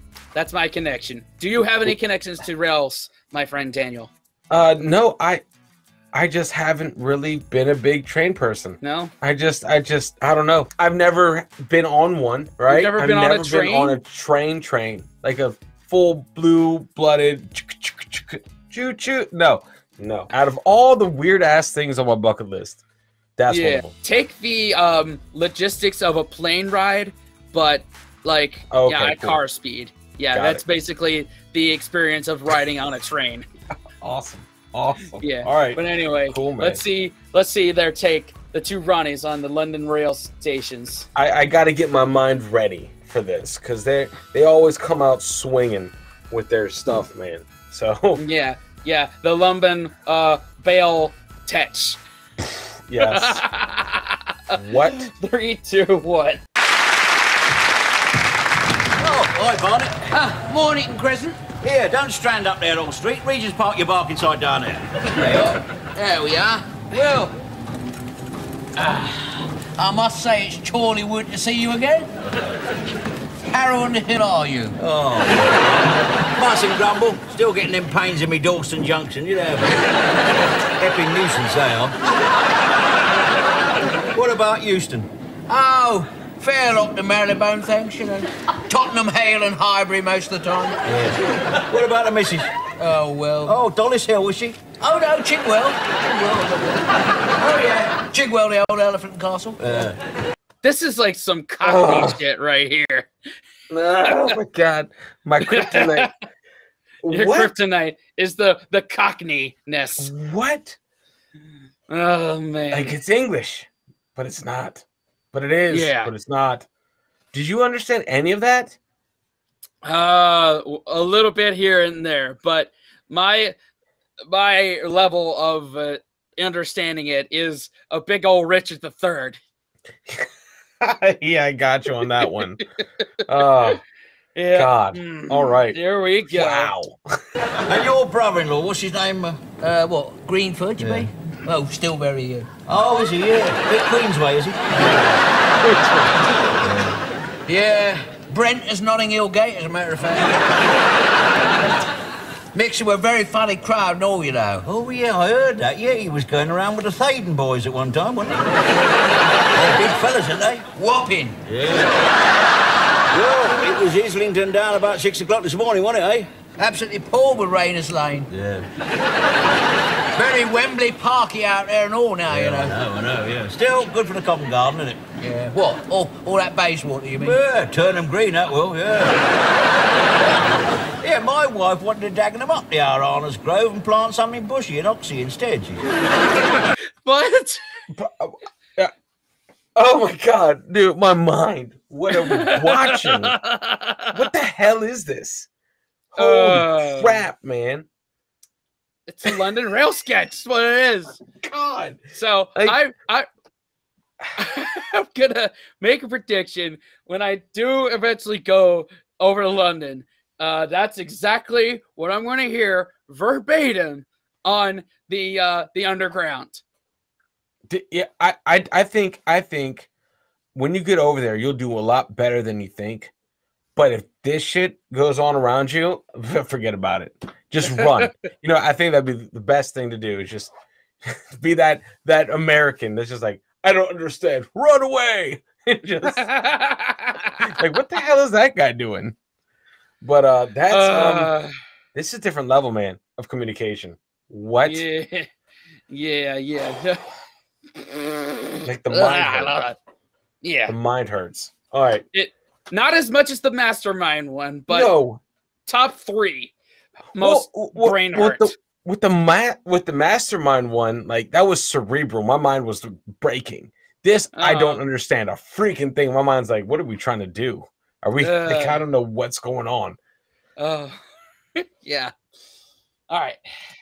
That's my connection. Do you have any connections to rails, my friend Daniel? Uh, no, I, I just haven't really been a big train person. No? I just, I just, I don't know. I've never been on one. Right? never I've been on a never train? on a train, train like a full blue-blooded choo choo. No, no. Out of all the weird ass things on my bucket list, that's yeah. them. Take the um, logistics of a plane ride, but like Okay, yeah, at cool. car speed. Yeah, Got that's it. basically the experience of riding on a train. Awesome. Awesome. Yeah. All right. But anyway, Cool, man. let's see. Let's see their take. The two Ronnies on the London rail stations. I, I got to get my mind ready for this because they they always come out swinging with their stuff, man. So Yeah, yeah. The London uh, Bale Tech. yes, what? Three, two, one. Hi, Barnet. Ah, Mornington Crescent. Here, don't strand up there on the street. Regent's Park your bark inside down there. There we are. Well, ah, I must say it's Chorleywood to see you again. Harrow on the hill are you? Oh. Mustn't grumble. Still getting them pains in me Dalston Junction, you know. Epping nuisance they are. What about Euston? Oh, Fairlop to Marylebone, thanks, you know. Tottenham, Hale and Highbury most of the time. What about the missus? Oh, well. Oh, Dollis Hill, was she? Oh, no, Chigwell. Chigwell. Oh, yeah. Chigwell, the old elephant and castle. This is like some cockney shit right here. Oh my god, my kryptonite. Your what? kryptonite is the the cockneyness. What? Oh man. Like it's English, but it's not. But it is. Yeah. But it's not. Did you understand any of that? Uh, a little bit here and there, but my my level of uh, understanding it is a big old Richard the Third. yeah, I got you on that one. Oh Yeah. God. Mm, All right. There we go. Wow. And your brother-in-law, what's his name? Uh, Uh, what, Greenford, you Yeah. mean? Oh, still very, uh, oh, is he? Yeah. Bit Queensway, is he? Yeah, Brent is Notting Hill Gate, as a matter of fact. Mixing with a very funny crowd, and all you know. Oh, yeah, I heard that. Yeah, he was going around with the Theydon boys at one time, wasn't he? They're big fellas, aren't they? Whopping. Yeah. well, it was Islington down about six o'clock this morning, wasn't it, eh? Absolutely poor with Rayners Lane. Yeah. Very Wembley Parky out there and all now, you I know. know, I know, yeah. Still good for the Covent Garden, isn't it? Yeah. What? All, all that Bayswater, you mean? Yeah, turn them green, that will, yeah. yeah, my wife wanted to dag them up the Arnos Grove and plant something bushy and oxy instead. She What? Oh my god, dude, my mind. What are we watching? what the hell is this? Holy Uh, crap, man. It's a London rail sketch. That's what it is. God. So Like- I I I'm gonna make a prediction when I do eventually go over to London. Uh, that's exactly what I'm going to hear verbatim on the uh, the underground. D- Yeah, I, I I think I think when you get over there, you'll do a lot better than you think. But if this shit goes on around you, forget about it. Just run. you know, I think that'd be the best thing to do is just be that that American that's just like, I don't understand. Run away. just like what the hell is that guy doing? But uh that's um Uh, this is a different level, man, of communication. What? yeah, yeah, yeah. Like the mind hurts. Ah, yeah, The mind hurts. All right. Not as much as the mastermind one, but no. top three most Well, well, brain with hurt. the with the ma- with the mastermind one, like that was cerebral. My mind was breaking. This I don't Oh. understand a freaking thing. My mind's like, what are we trying to do? Are we? like, I Uh. don't know what's going on. Oh, yeah. All right.